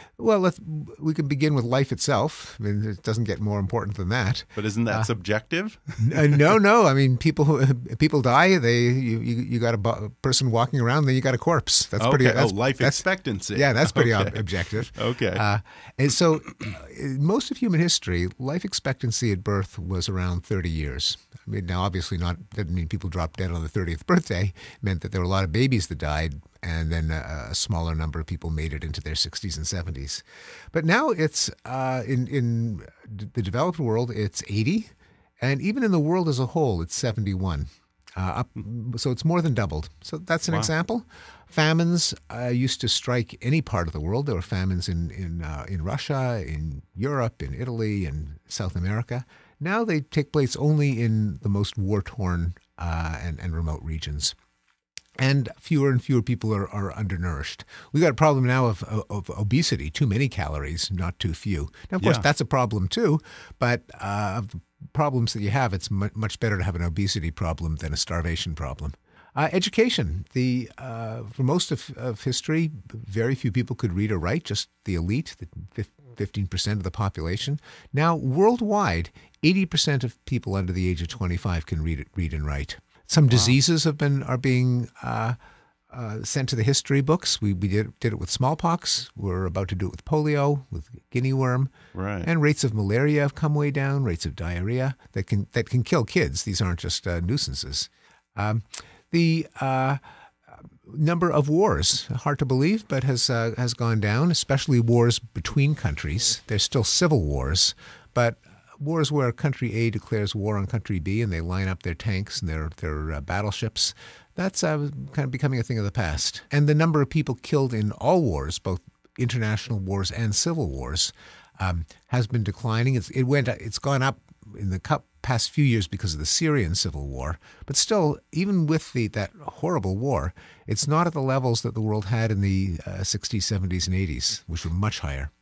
Well, let's, we can begin with life itself. I mean, it doesn't get more important than that. But isn't that uh, subjective? uh, no, no. I mean, people people die. They you you, you got a person walking around, then you got a corpse. That's okay. pretty. That's, oh, life that's, expectancy. Yeah, that's pretty okay. objective. okay. Uh, and so, most of human history, life expectancy at birth was around thirty years. I mean, now obviously not didn't mean people dropped dead on the thirtieth birthday. It meant that there were a lot of babies that died and then a, a, smaller number of people made it into their 60s and 70s. But now it's uh, in in the developed world, it's 80, and even in the world as a whole, it's 71. Uh, up, so it's more than doubled. So that's an wow. example. Famines uh, used to strike any part of the world. There were famines in in uh, in Russia, in Europe, in Italy, in South America. Now they take place only in the most war torn uh, and, and remote regions and fewer and fewer people are, are undernourished. We've got a problem now of, of, of, obesity, too many calories, not too few. Now, of course, yeah. that's a problem too, but uh, of the problems that you have, it's much better to have an obesity problem than a starvation problem. Uh, education. The uh, for most of, of history, very few people could read or write. Just the elite, the fifteen percent of the population. Now, worldwide, eighty percent of people under the age of twenty-five can read read and write. Some wow. diseases have been are being uh, uh, sent to the history books. We, we did, did it with smallpox. We're about to do it with polio, with guinea worm, right. and rates of malaria have come way down. Rates of diarrhea that can that can kill kids. These aren't just uh, nuisances. Um, the uh, number of wars, hard to believe, but has uh, has gone down. Especially wars between countries. There's still civil wars, but wars where country A declares war on country B and they line up their tanks and their their uh, battleships. That's uh, kind of becoming a thing of the past. And the number of people killed in all wars, both international wars and civil wars, um, has been declining. It's, it went. It's gone up in the past few years because of the Syrian civil war, but still, even with the, that horrible war, it's not at the levels that the world had in the uh, 60s, 70s, and 80s, which were much higher.